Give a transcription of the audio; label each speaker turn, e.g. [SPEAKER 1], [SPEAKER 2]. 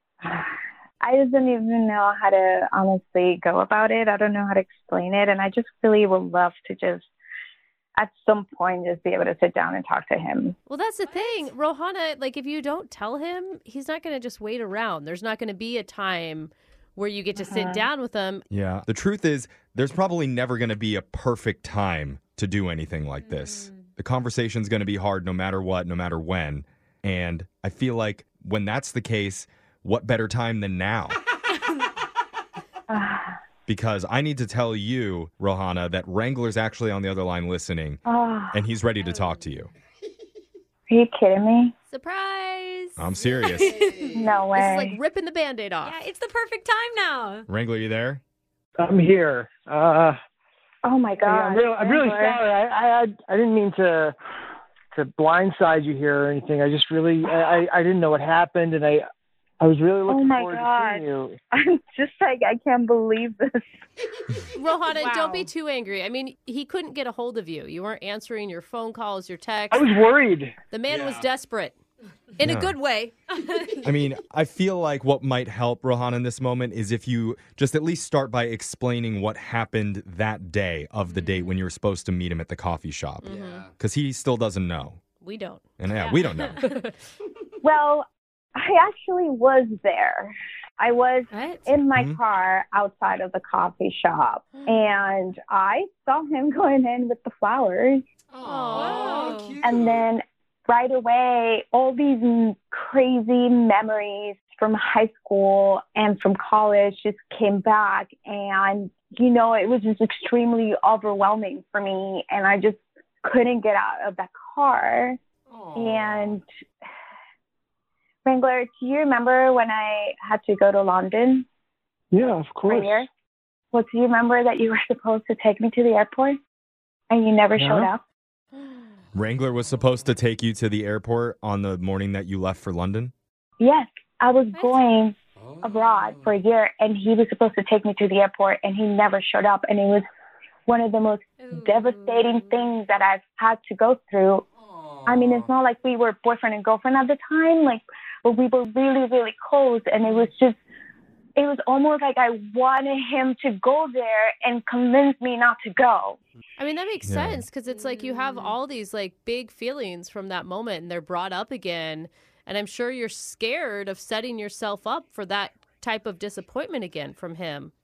[SPEAKER 1] I just didn't even know how to honestly go about it. I don't know how to explain it, and I just really would love to just, at some point, just be able to sit down and talk to him.
[SPEAKER 2] Well, that's the thing, Rohana. Like, if you don't tell him, he's not going to just wait around. There's not going to be a time where you get to
[SPEAKER 3] Uh-huh.
[SPEAKER 2] sit down with him.
[SPEAKER 4] Yeah. The truth is, there's probably never going to be a perfect time to do anything like this. The conversation's going to be hard no matter what, no matter when. And I feel like when that's the case, what better time than now? because I need to tell you, Rohana, that Wrangler's actually on the other line listening,
[SPEAKER 1] Oh,
[SPEAKER 4] and he's ready to talk to you.
[SPEAKER 1] are you kidding me?
[SPEAKER 2] Surprise!
[SPEAKER 4] I'm serious.
[SPEAKER 1] No
[SPEAKER 2] this
[SPEAKER 1] way.
[SPEAKER 2] is like ripping the band-aid off.
[SPEAKER 3] Yeah, it's the perfect time now.
[SPEAKER 4] Wrangler, you there?
[SPEAKER 5] I'm here. Uh,
[SPEAKER 1] oh my
[SPEAKER 5] Yeah,
[SPEAKER 1] god.
[SPEAKER 5] I'm really, I'm really
[SPEAKER 1] Amber.
[SPEAKER 5] sorry. I, I had- I didn't mean to to blindside you here or anything. I just really I, I- I didn't know what happened, and I I was really looking
[SPEAKER 1] Oh my
[SPEAKER 5] forward to
[SPEAKER 1] God.
[SPEAKER 5] seeing you.
[SPEAKER 1] I'm just like I can't believe this.
[SPEAKER 2] Rohana, don't
[SPEAKER 3] Wow.
[SPEAKER 2] be too angry. I mean, he couldn't get a hold of you. You weren't answering your phone calls, your
[SPEAKER 5] I
[SPEAKER 2] texts.
[SPEAKER 5] was worried.
[SPEAKER 2] The man was
[SPEAKER 6] Yeah.
[SPEAKER 2] desperate. in
[SPEAKER 4] Yeah.
[SPEAKER 2] a good way.
[SPEAKER 4] I mean, I feel like what might help Rohan in this moment is if you just at least start by explaining what happened that day of the date
[SPEAKER 3] Mm-hmm.
[SPEAKER 4] when you were supposed to meet him at the coffee
[SPEAKER 3] Mm.
[SPEAKER 4] shop.
[SPEAKER 2] Mm-hmm.
[SPEAKER 6] Yeah.
[SPEAKER 4] Because he still doesn't know.
[SPEAKER 2] We don't.
[SPEAKER 4] And yeah, we don't know.
[SPEAKER 1] Well, I actually was there. I was
[SPEAKER 3] What?
[SPEAKER 1] in my
[SPEAKER 4] Mhm.
[SPEAKER 1] car outside of the coffee shop, and I saw him going in with the flowers.
[SPEAKER 6] Aw,
[SPEAKER 3] Wow.
[SPEAKER 6] cute.
[SPEAKER 5] Mm-hmm.
[SPEAKER 1] And then right away, all these m- crazy memories from high school and from college just came back. And, you know, it was just extremely overwhelming for me. And I just couldn't get out of that car. And Wrangler, do you remember when I had to go to London
[SPEAKER 5] Yeah, of
[SPEAKER 1] for a
[SPEAKER 5] course.
[SPEAKER 1] year? Well, do you remember that you were supposed to take me to the airport and you never showed
[SPEAKER 5] Yeah.
[SPEAKER 1] up?
[SPEAKER 4] Wrangler was supposed to take you to the airport on the morning that you left for London.
[SPEAKER 1] Yes, I was
[SPEAKER 3] What?
[SPEAKER 1] going
[SPEAKER 6] Oh.
[SPEAKER 1] abroad for a year and he was supposed to take me to the airport and he never showed up and it was one of the most devastating
[SPEAKER 3] Mm.
[SPEAKER 1] things that I've had to go through.
[SPEAKER 6] Aw.
[SPEAKER 1] I mean, it's not like we were boyfriend and girlfriend at the time, like, but we were really, really close and it was just, it was almost like I wanted him to go there and convince me not to go.
[SPEAKER 2] I mean, that makes
[SPEAKER 4] Yeah.
[SPEAKER 2] sense because it's like you have
[SPEAKER 3] Mm.
[SPEAKER 2] all these like big feelings from that moment and they're brought up again. And I'm sure you're scared of setting yourself up for that type of disappointment again from him.